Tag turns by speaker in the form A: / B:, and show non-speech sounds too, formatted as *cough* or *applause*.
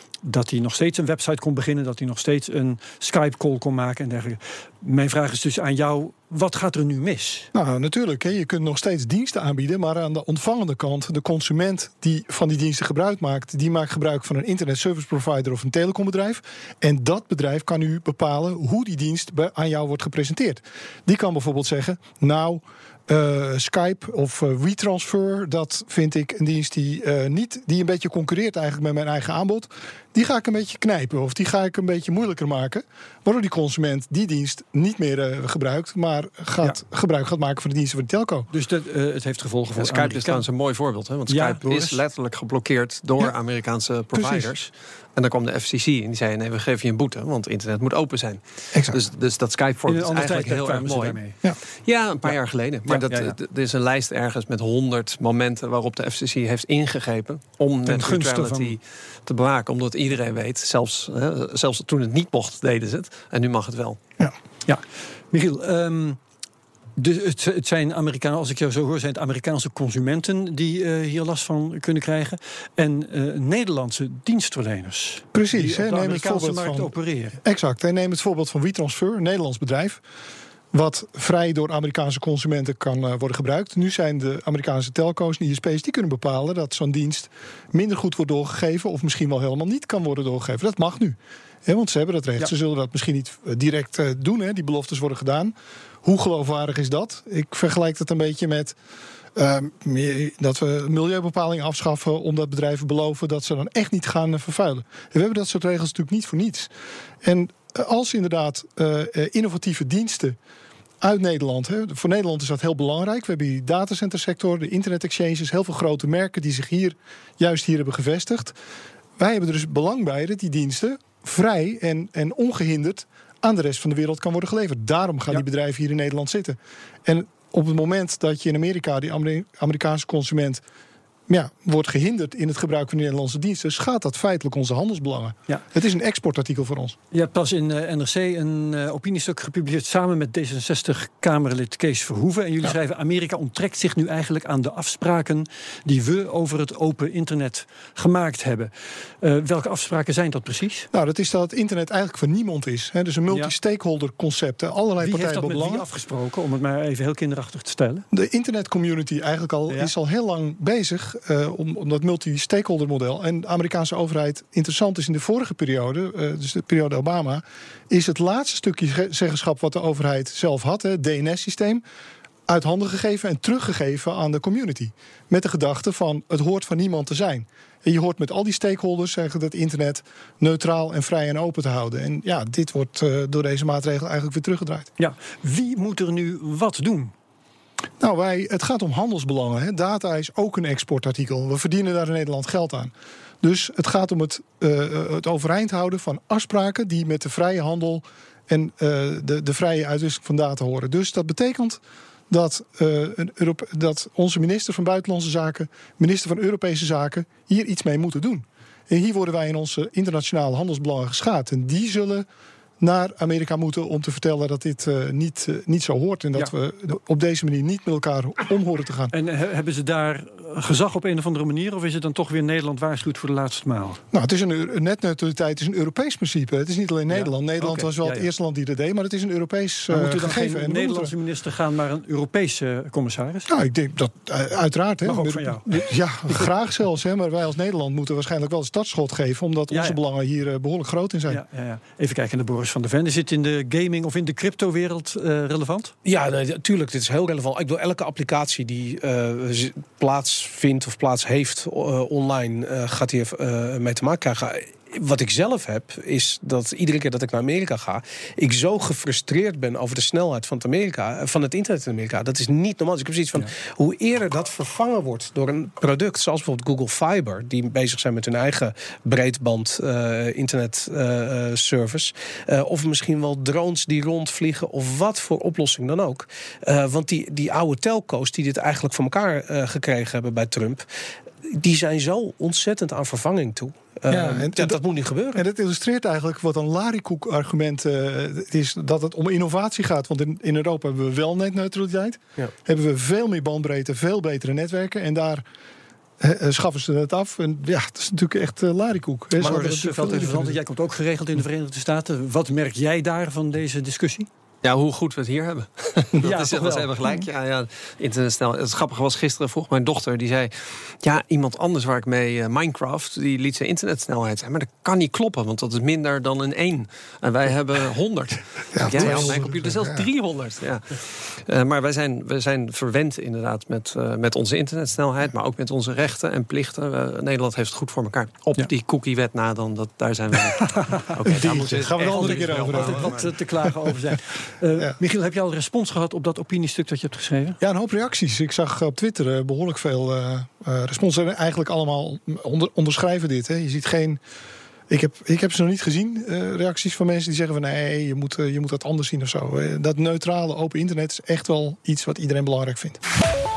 A: dat hij nog steeds een website kon beginnen, dat hij nog steeds een Skype-call kon maken en dergelijke. Mijn vraag is dus aan jou: wat gaat er nu mis?
B: Nou, natuurlijk. Je kunt nog steeds diensten aanbieden, maar aan de ontvangende kant, de consument die van die diensten gebruik maakt, die maakt gebruik van een internet service provider of een telecombedrijf. En dat bedrijf kan nu bepalen hoe die dienst aan jou wordt gepresenteerd. Die kan bijvoorbeeld zeggen: Nou. Uh, Skype of uh, WeTransfer, dat vind ik een dienst die, uh, niet, die een beetje concurreert eigenlijk met mijn eigen aanbod. Die ga ik een beetje knijpen of die ga ik een beetje moeilijker maken. Waardoor die consument die dienst niet meer gebruikt, maar gaat, ja. gebruik gaat maken van de diensten van de telco.
A: Dus dat, het heeft gevolgen voor
C: Skype Amerika. is trouwens een mooi voorbeeld. Hè? Want Skype ja, is letterlijk geblokkeerd door ja. Amerikaanse providers. Precies. En dan kwam de FCC en die zei: nee, we geven je een boete, want internet moet open zijn.
B: Exact.
C: Dus, dus dat Skype voor is eigenlijk heel erg mooi.
A: Ja.
C: ja, een paar ja. jaar geleden. Maar dat, er is een lijst ergens met honderd momenten waarop de FCC heeft ingegrepen om net neutrality van... te bewaken. Omdat iedereen weet, zelfs, hè, zelfs toen het niet mocht, deden ze het. En nu mag het wel.
A: Ja, ja. Michiel. Um, dus het, het, zijn Amerikanen, als ik jou zo hoor, zijn het Amerikaanse consumenten die uh, hier last van kunnen krijgen. En uh, Nederlandse dienstverleners.
B: Precies,
A: die
B: hè,
A: op de
B: neem het
A: Amerikaanse
B: voorbeeld
A: markt
B: van,
A: opereren.
B: Exact. Hij neemt het voorbeeld van WeTransfer, een Nederlands bedrijf. Wat vrij door Amerikaanse consumenten kan uh, worden gebruikt. Nu zijn de Amerikaanse telco's en ISP's die kunnen bepalen dat zo'n dienst minder goed wordt doorgegeven. of misschien wel helemaal niet kan worden doorgegeven. Dat mag nu. He, want ze hebben dat recht.
A: Ja.
B: Ze zullen dat misschien niet direct uh, doen. Hè. Die beloftes worden gedaan. Hoe geloofwaardig is dat? Ik vergelijk het een beetje met. Uh, dat we milieubepalingen afschaffen omdat bedrijven beloven dat ze dan echt niet gaan vervuilen. En we hebben dat soort regels natuurlijk niet voor niets. En als inderdaad uh, innovatieve diensten uit Nederland. Hè. Voor Nederland is dat heel belangrijk. We hebben die datacentersector, de internet exchanges, heel veel grote merken die zich hier juist hier hebben gevestigd. Wij hebben er dus belang bij dat die diensten vrij en, en ongehinderd aan de rest van de wereld kan worden geleverd. Daarom gaan
A: Ja.
B: die bedrijven hier in Nederland zitten. En op het moment dat je in Amerika die Amer- Amerikaanse consument ja, wordt gehinderd in het gebruik van de Nederlandse diensten, schaadt dat feitelijk onze handelsbelangen.
A: Ja.
B: Het is een exportartikel voor ons.
A: Je hebt pas in eh, NRC een eh, opiniestuk gepubliceerd samen met D66-Kamerlid Kees Verhoeven. En jullie schrijven: Amerika onttrekt zich nu eigenlijk aan de afspraken die we over het open internet gemaakt hebben. Eh, welke afspraken zijn dat precies?
B: Nou, dat is dat het internet eigenlijk van niemand is. Hè. Dus een multi-stakeholder concept. Allerlei
A: Wie
B: partijen
A: wie
B: belangen.
A: afgesproken? Om het maar even heel kinderachtig te stellen.
B: De internetcommunity eigenlijk al,
A: Ja.
B: is al heel lang bezig eh, om, om dat multi-stakeholder model. En de Amerikaanse overheid, interessant is in de vorige periode, eh, dus de periode Obama, is het laatste stukje ge- zeggenschap wat de overheid zelf had, het DNS-systeem, uit handen gegeven en teruggegeven aan de community. Met de gedachte van het hoort van niemand te zijn. En je hoort met al die stakeholders zeggen dat internet neutraal en vrij en open te houden. En ja, dit wordt eh, door deze maatregel eigenlijk weer teruggedraaid.
A: Ja, wie moet er nu wat doen?
B: Nou, wij, het gaat om handelsbelangen. Hè. Data is ook een exportartikel. We verdienen daar in Nederland geld aan. Dus het gaat om het, eh, het overeind houden van afspraken die met de vrije handel en eh, de, de vrije uitwisseling van data horen. Dus dat betekent dat, een Europe- dat onze minister van Buitenlandse Zaken, minister van Europese Zaken, hier iets mee moeten doen. En hier worden wij in onze internationale handelsbelangen geschaad. En die zullen naar Amerika moeten om te vertellen dat dit eh, niet, eh, niet zo hoort. En dat
A: Ja.
B: we op deze manier niet met elkaar om horen te gaan.
A: En he- hebben ze daar gezag op een of andere manier? Of is het dan toch weer Nederland waarschuwt voor de laatste maal?
B: Nou, het is een, Eu- netneutraliteit is een Europees principe. Het is niet alleen Nederland. Nederland was wel
A: ja,
B: het eerste land die dat deed, maar het is een Europees
A: Maar
B: eh,
A: moet er dan
B: gegeven.
A: geen Nederlandse minister gaan, maar een Europese commissaris?
B: Nou, ik denk dat eh, uiteraard. Hè,
A: ook van jou.
B: Ja, graag zelfs. Hè, maar wij als Nederland moeten waarschijnlijk wel een startschot geven, omdat onze belangen hier eh, behoorlijk groot in zijn.
A: Ja, ja, ja. Even kijken naar Boris van der Ven. Is dit in de gaming of in de crypto-wereld uh, relevant?
D: Ja, natuurlijk. dit is heel relevant. Ik bedoel, elke applicatie die uh, plaatsvindt of plaats heeft uh, online, gaat hier mee te maken krijgen wat ik zelf heb, is dat iedere keer dat ik naar Amerika ga, ik zo gefrustreerd ben over de snelheid van het, Amerika, van het internet in Amerika. Dat is niet normaal. Dus ik heb zoiets van hoe eerder dat vervangen wordt door een product zoals bijvoorbeeld Google Fiber, die bezig zijn met hun eigen breedband uh, internet uh, service, uh, of misschien wel drones die rondvliegen, of wat voor oplossing dan ook. want die, die oude telco's die dit eigenlijk voor elkaar gekregen hebben bij Trump, die zijn zo ontzettend aan vervanging toe. Ja, ehm, en, dat, moet niet gebeuren.
B: En dat illustreert eigenlijk wat een larikoek-argument uh, is: dat het om innovatie gaat. Want in, in Europa hebben we wel netneutraliteit. Ja. Hebben we veel meer bandbreedte, veel betere netwerken. En daar schaffen ze het af. En ja, dat is natuurlijk echt uh, larikoek.
A: Maar er is veel Jij komt ook geregeld in de Verenigde Staten. Wat merk jij daar van deze discussie?
C: Ja, hoe goed we het hier hebben. *laughs* dat ja, is was even gelijk. Ja, ja, internetsnel. Het grappige was gisteren vroeg mijn dochter die zei: ja, iemand anders waar ik mee uh, Minecraft die liet zijn internetsnelheid zijn, maar dat kan niet kloppen, want dat is minder dan een 1 en wij hebben 100. Ja, ja, ja mijn computer zelfs 300. Ja. Uh, maar wij zijn, wij zijn verwend inderdaad met, uh, met onze internetsnelheid, maar ook met onze rechten en plichten. Nederland heeft het goed voor elkaar. Op die cookie-wet na dan, dat, daar zijn we. *laughs*
A: Oké, okay, daar moeten gaan we een andere keer over. Wat te klagen over zijn. Uh, Michiel, heb je al respons gehad op dat opiniestuk dat je hebt geschreven?
B: Ja, een hoop reacties. Ik zag op Twitter uh, behoorlijk veel uh, respons. En eigenlijk allemaal onder, onderschrijven dit. Hè. Je ziet geen... Ik heb, ik heb ze nog niet gezien, reacties van mensen die zeggen van nee, je moet, je moet dat anders zien of zo. dat neutrale open internet is echt wel iets wat iedereen belangrijk vindt.